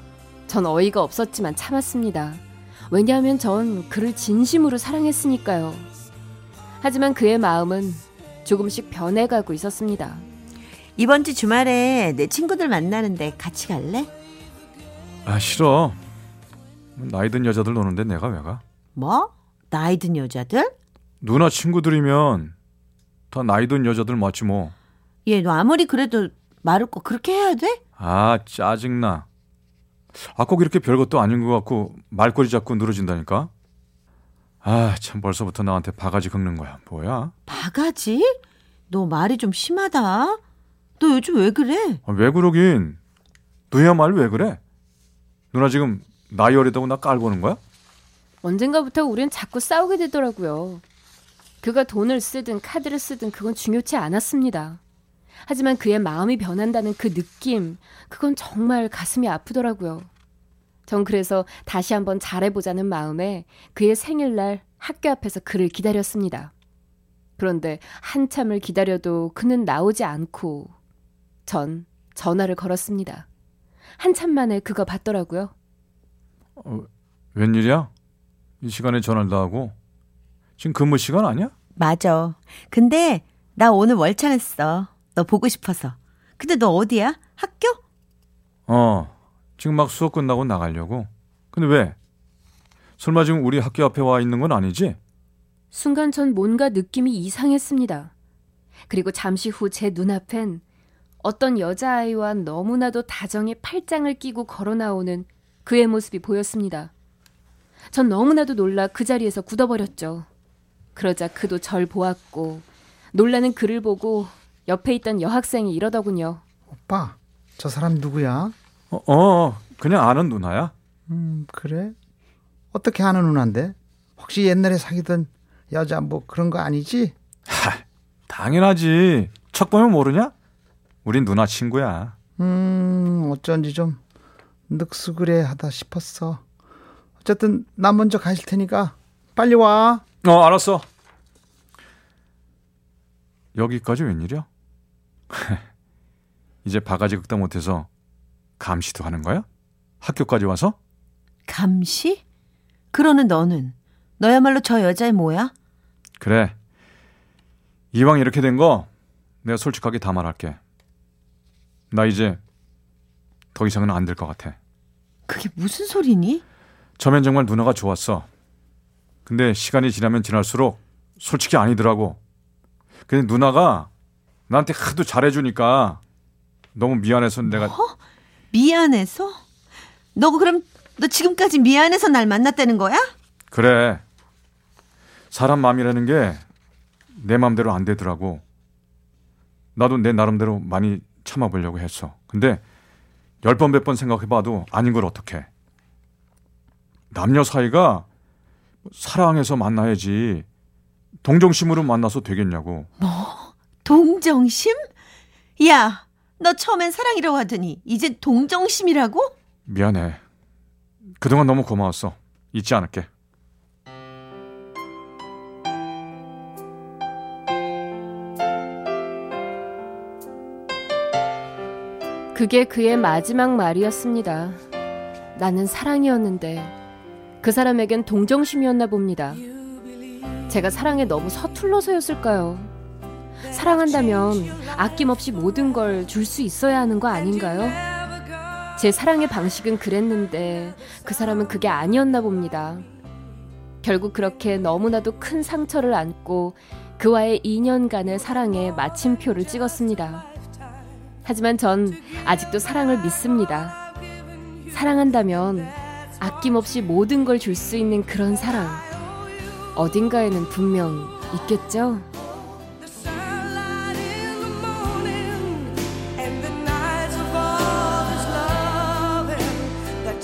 전 어이가 없었지만 참았습니다. 왜냐하면 전 그를 진심으로 사랑했으니까요. 하지만 그의 마음은 조금씩 변해가고 있었습니다. 이번 주 주말에 내 친구들 만나는데 같이 갈래? 아 싫어. 나이 든 여자들 노는데 내가 왜 가? 뭐? 나이 든 여자들? 누나 친구들이면 다 나이 든 여자들 맞지 뭐. 얘 너 아무리 그래도 말을 꼭 그렇게 해야 돼? 아 짜증나. 아 꼭 이렇게 별것도 아닌 것 같고 말꼬리 잡고 늘어진다니까. 아 참 벌써부터 나한테 바가지 긁는 거야. 뭐야? 바가지? 너 말이 좀 심하다. 너 요즘 왜 그래? 아, 왜 그러긴? 너야말로 왜 그래? 누나 지금 나이 어리다고 나 깔보는 거야? 언젠가부터 우린 자꾸 싸우게 되더라고요. 그가 돈을 쓰든 카드를 쓰든 그건 중요치 않았습니다. 하지만 그의 마음이 변한다는 그 느낌, 그건 정말 가슴이 아프더라고요. 전 그래서 다시 한번 잘해보자는 마음에 그의 생일날 학교 앞에서 그를 기다렸습니다. 그런데 한참을 기다려도 그는 나오지 않고 전 전화를 걸었습니다. 한참 만에 그가 받더라고요. 어, 웬일이야? 이 시간에 전화를 다 하고 지금 근무 시간 아니야? 맞아. 근데 나 오늘 월차 냈어. 너 보고 싶어서. 근데 너 어디야? 학교? 어, 지금 막 수업 끝나고 나가려고. 근데 왜? 설마 지금 우리 학교 앞에 와 있는 건 아니지? 순간 전 뭔가 느낌이 이상했습니다. 그리고 잠시 후 제 눈앞엔 어떤 여자아이와 너무나도 다정히 팔짱을 끼고 걸어 나오는 그의 모습이 보였습니다. 전 너무나도 놀라 그 자리에서 굳어버렸죠. 그러자 그도 절 보았고 놀라는 그를 보고 옆에 있던 여학생이 이러더군요. 오빠, 저 사람 누구야? 어, 어 그냥 아는 누나야. 음, 그래? 어떻게 아는 누나인데? 혹시 옛날에 사귀던 여자 뭐 그런 거 아니지? 하, 당연하지. 척 보면 모르냐? 우린 누나 친구야. 음, 어쩐지 좀 늑수그레 하다 싶었어. 어쨌든 나 먼저 가실 테니까 빨리 와. 어, 알았어. 여기까지 웬일이야? 이제 바가지 긁다 못해서 감시도 하는 거야? 학교까지 와서? 감시? 그러는 너는 너야말로 저 여자의 뭐야? 그래. 이왕 이렇게 된 거 내가 솔직하게 다 말할게. 나 이제 더 이상은 안 될 것 같아. 그게 무슨 소리니? 처음엔 정말 누나가 좋았어. 근데 시간이 지나면 지날수록 솔직히 아니더라고. 근데 누나가 나한테 하도 잘해주니까 너무 미안해서 내가 어? 미안해서? 너 그럼 너 지금까지 미안해서 날 만났다는 거야? 그래. 사람 마음이라는 게 내 마음대로 안 되더라고. 나도 내 나름대로 많이 참아보려고 했어. 근데 열 번, 백번 생각해봐도 아닌 걸 어떡해. 남녀 사이가 사랑해서 만나야지 동정심으로 만나서 되겠냐고. 뭐? 동정심? 야, 너 처음엔 사랑이라고 하더니 이제 동정심이라고? 미안해. 그동안 너무 고마웠어. 잊지 않을게. 그게 그의 마지막 말이었습니다. 나는 사랑이었는데 그 사람에겐 동정심이었나 봅니다. 제가 사랑에 너무 서툴러서였을까요? 사랑한다면 아낌없이 모든 걸 줄 수 있어야 하는 거 아닌가요? 제 사랑의 방식은 그랬는데 그 사람은 그게 아니었나 봅니다. 결국 그렇게 너무나도 큰 상처를 안고 그와의 2년간의 사랑에 마침표를 찍었습니다. 하지만 전 아직도 사랑을 믿습니다. 사랑한다면 아낌없이 모든 걸 줄 수 있는 그런 사랑. 어딘가에는 분명 있겠죠?